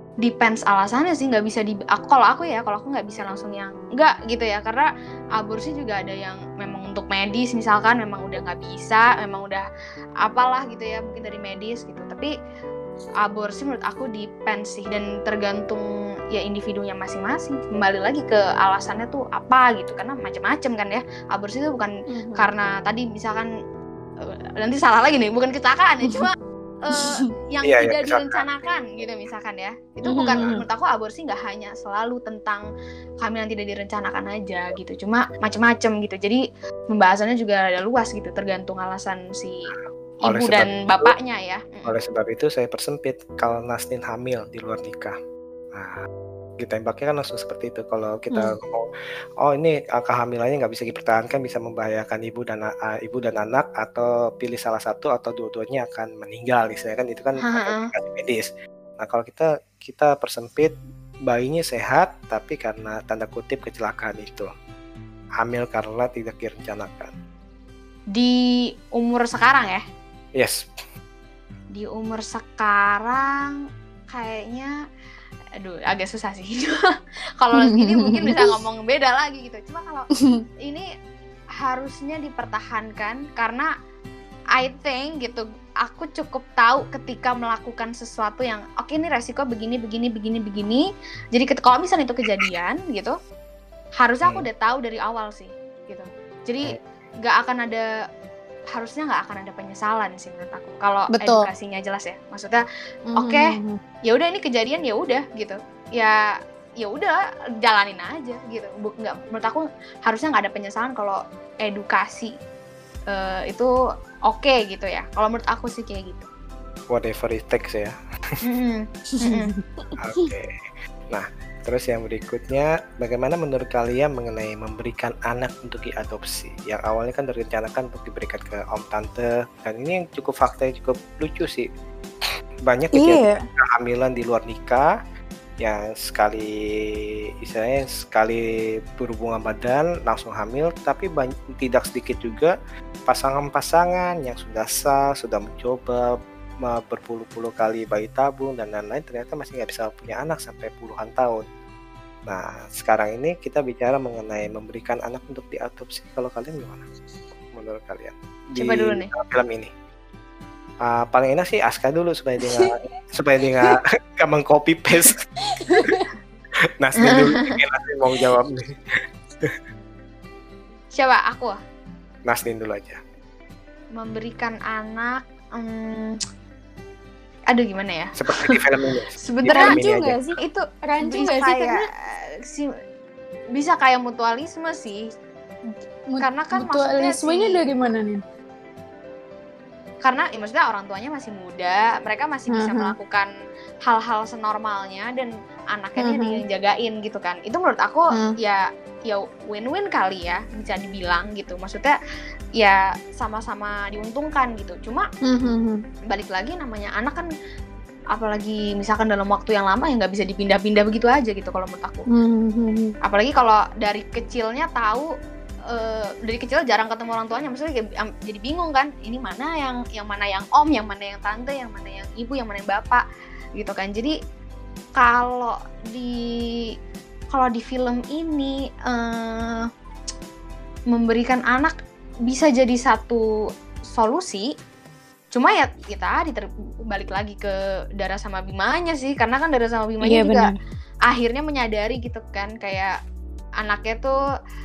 depends alasannya sih nggak bisa di aku kalau aku ya kalau aku nggak bisa langsung yang nggak gitu ya. Karena aborsi juga ada yang memang untuk medis misalkan memang udah nggak bisa memang udah apalah gitu ya mungkin dari medis gitu. Tapi aborsi menurut aku depends sih dan tergantung ya individunya masing-masing kembali lagi ke alasannya tuh apa gitu karena macam-macam kan ya aborsi itu bukan Mhm. karena tadi misalkan eh, nanti salah lagi nih bukan kecelakaan ya cuma eh, yang Iya, iya, tidak kecelakaan. direncanakan gitu misalkan ya itu Mhm. bukan menurut aku aborsi nggak hanya selalu tentang kehamilan tidak direncanakan aja gitu cuma macam-macam gitu jadi pembahasannya juga ada luas gitu tergantung alasan si Oleh ibu sebab dan itu- bapaknya ya. Oleh sebab itu saya persempit kalau Nasnin hamil di luar nikah. Nah, ditembaknya kan langsung seperti itu. Kalau kita Hmm. ngomong, oh ini uh, kehamilannya nggak bisa dipertahankan, bisa membahayakan ibu dan uh, ibu dan anak, atau pilih salah satu atau dua-duanya akan meninggal, istilahnya kan itu kan medis. Nah kalau kita kita persempit bayinya sehat, tapi karena tanda kutip kecelakaan itu hamil karena tidak direncanakan. Di umur sekarang ya, Yes, di umur sekarang kayaknya aduh agak susah sih. Kalau ini mungkin bisa ngomong beda lagi gitu. Cuma kalau ini harusnya dipertahankan karena I think gitu aku cukup tahu ketika melakukan sesuatu yang oke ini resiko begini begini begini begini. Jadi kalau misalnya itu kejadian gitu harusnya aku Hmm. udah tahu dari awal sih gitu. Jadi nggak akan ada harusnya nggak akan ada penyesalan sih menurut aku kalau edukasinya jelas ya maksudnya Mhm. oke ya udah ini kejadian ya udah gitu ya ya udah jalanin aja gitu nggak menurut aku harusnya nggak ada penyesalan kalau edukasi eh, itu oke gitu ya kalau menurut aku sih kayak gitu whatever it takes ya. Mm-mm. Mm-mm. Oke. Nah, terus yang berikutnya, bagaimana menurut kalian mengenai memberikan anak untuk diadopsi? Yang awalnya kan direncanakan untuk diberikan ke om tante, dan ini yang cukup fakta yang cukup lucu sih. Banyak kejadian Iya. kehamilan di luar nikah yang sekali istilahnya sekali berhubungan badan langsung hamil, tapi banyak, tidak sedikit juga pasangan-pasangan yang sudah sah, sudah mencoba berpuluh-puluh kali bayi tabung dan lain-lain ternyata masih nggak bisa punya anak sampai puluhan tahun. Nah sekarang ini kita bicara mengenai memberikan anak untuk diadopsi. Kalau kalian gimana? Menurut kalian? Coba dulu nih. film ini. Ah, paling enak sih Aska dulu supaya dia nggak supaya dia nggak nggak mengcopy paste. Nasdem dulu, Nasdem mau jawab nih. siapa aku Nasdem dulu aja. memberikan anak em, aduh gimana ya Seperti di film ini. ini Rancu nggak sih? Itu rancu bisa nggak sih? kayak Karena si- bisa kayak mutualisme sih mut- karena kan maksudnya mutualismenya si- dari mana nih? karena ya maksudnya orang tuanya masih muda mereka masih bisa Mhm. melakukan hal-hal senormalnya dan anaknya dia Mhm. yang jagain gitu kan itu menurut aku Mhm. ya ya win-win kali ya bisa dibilang gitu maksudnya ya sama-sama diuntungkan gitu cuma Mhm. balik lagi namanya anak kan apalagi misalkan dalam waktu yang lama ya nggak bisa dipindah-pindah begitu aja gitu kalau menurut aku Mhm. apalagi kalau dari kecilnya tahu eh, dari kecil jarang ketemu orang tuanya maksudnya jadi bingung kan ini mana yang yang mana yang om yang mana yang tante yang mana yang ibu yang mana yang bapak gitu kan jadi kalau di kalau di film ini eh, memberikan anak bisa jadi satu solusi. Cuma ya kita tadi ter- balik lagi ke Dara sama Bimanya sih karena kan Dara sama Bimanya Iya juga benar. akhirnya menyadari gitu kan kayak anaknya tuh